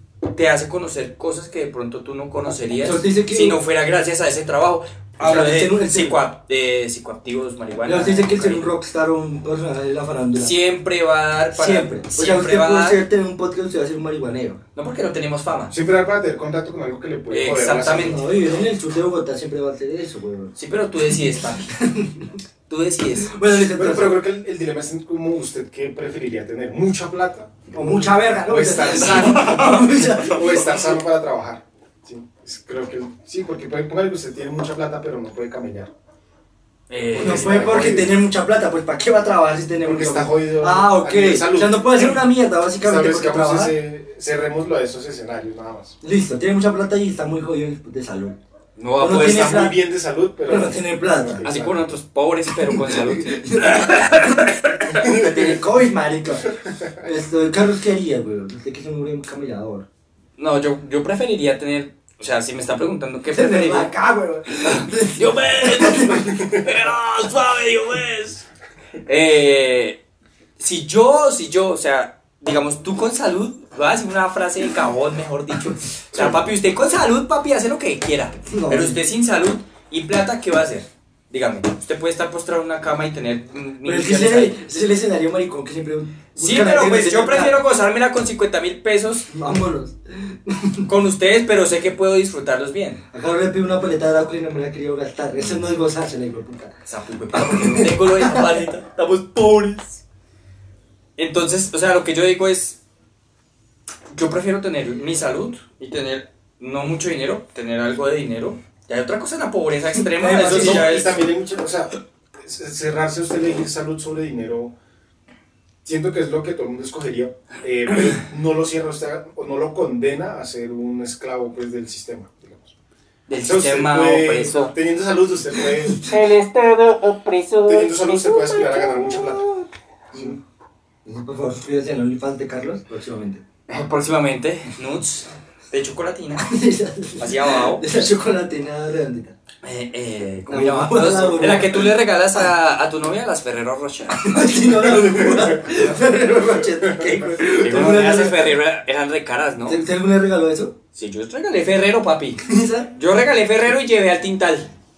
te hace conocer cosas que de pronto tú no conocerías Entonces dice que- si no fuera gracias a ese trabajo. sea, Hablo de, el ser un- el ser- psicoa- de psicoactivos, marihuana. Pero dice que el ser un cocaína. rockstar o un personaje de la farándula. Siempre va a dar para. pues, Siempre. O sea, siempre usted va a puede dar- ser, tener un podcast, usted va a ser un marihuanero. No porque no tenemos fama. Siempre dar para tener contacto con algo que le puede joder. la Exactamente. salud. No, vivir en el sur de Bogotá siempre va a ser eso, güey. Sí, pero tú decides, papi. Tú decides. Bueno, listo, Bueno, entonces- pero creo que el, el dilema es como usted que preferiría tener mucha plata O mucha verga, ¿no? este o estar sano. O mucha- o estar sano para trabajar. Sí, es- creo que sí, porque puede poner que usted tiene mucha plata pero no puede caminar. Eh, No fue porque tener mucha plata, pues ¿para qué va a trabajar si tiene Porque mucha está plata? jodido Ah, ok. a nivel salud. O sea, no puede hacer una mierda, básicamente, porque Establezcamos trabaja. ese, cerrémoslo a esos escenarios nada más. Listo, tiene mucha plata y está muy jodido de salud. no va a Uno poder Puede tiene estar estar plata. muy bien de salud, pero, Pero no tiene plata. Exacto. así como nosotros pobres, pero con salud. Que tiene COVID, marico. Esto, Carlos, ¿qué haría, güey? Usted que es un hombre caminador. No, yo, yo preferiría tener. O sea, si me está preguntando qué Tenerlo preferiría. pues, acá, güey. ¡Dios ves! ¡Era suave, Dios ves! Eh, si yo, si yo, o sea, digamos, tú con salud, voy a decir una frase de cajón, mejor dicho. O sea, papi, usted con salud, papi, hace lo que quiera. No. Pero usted sin salud y plata, ¿qué va a hacer? Dígame, usted puede estar postrado en una cama y tener. mm, Pero es que millones ese ahí. ese es el escenario maricón que siempre. este Sí, busca la pero gente pues que yo tenga prefiero gozármela con 50 mil pesos plata. Vámonos. con ustedes, pero sé que puedo disfrutarlos bien. A Carlos le pido una paleta de Drácula y no me la ha querido gastar. Eso no es gozarse, le digo, puta. Sapuco, papá, porque no tengo lo de esa paleta, estamos pobres. Entonces, o sea, lo que yo digo es, yo prefiero tener mi salud y tener no mucho dinero, tener algo de dinero. Y hay otra cosa en la pobreza extrema, Además, eso Eso sí no, ya y es- también hay mucha, o sea, c- cerrarse a usted elegir salud sobre dinero, siento que es lo que todo el mundo escogería, eh, pero no lo cierra usted o no lo condena a ser un esclavo pues, del sistema, digamos. del O sea, usted sistema puede- opresor. Teniendo salud, usted puede, El Estado opresor. teniendo salud, usted puede aspirar a ganar mucha plata. Por favor, suscríbete al OnlyFans de Carlos próximamente. Próximamente, nuts de chocolatina, así abajo. Esa chocolatina redondita. Eh, eh, ¿cómo La llamaba? burbuja, la burbuja. En la que tú le regalas a, a tu novia las Ferrero Rocher. Si no, la locura. Ferrero Rocher, ¿qué, güey? Y ¿Te bueno, alguna vez- esas Ferrero eran re caras, ¿no? ¿Te- te alguna vez regaló eso? Si yo regalé Ferrero, papi. ¿Esa? Yo regalé Ferrero y llevé al Tintal.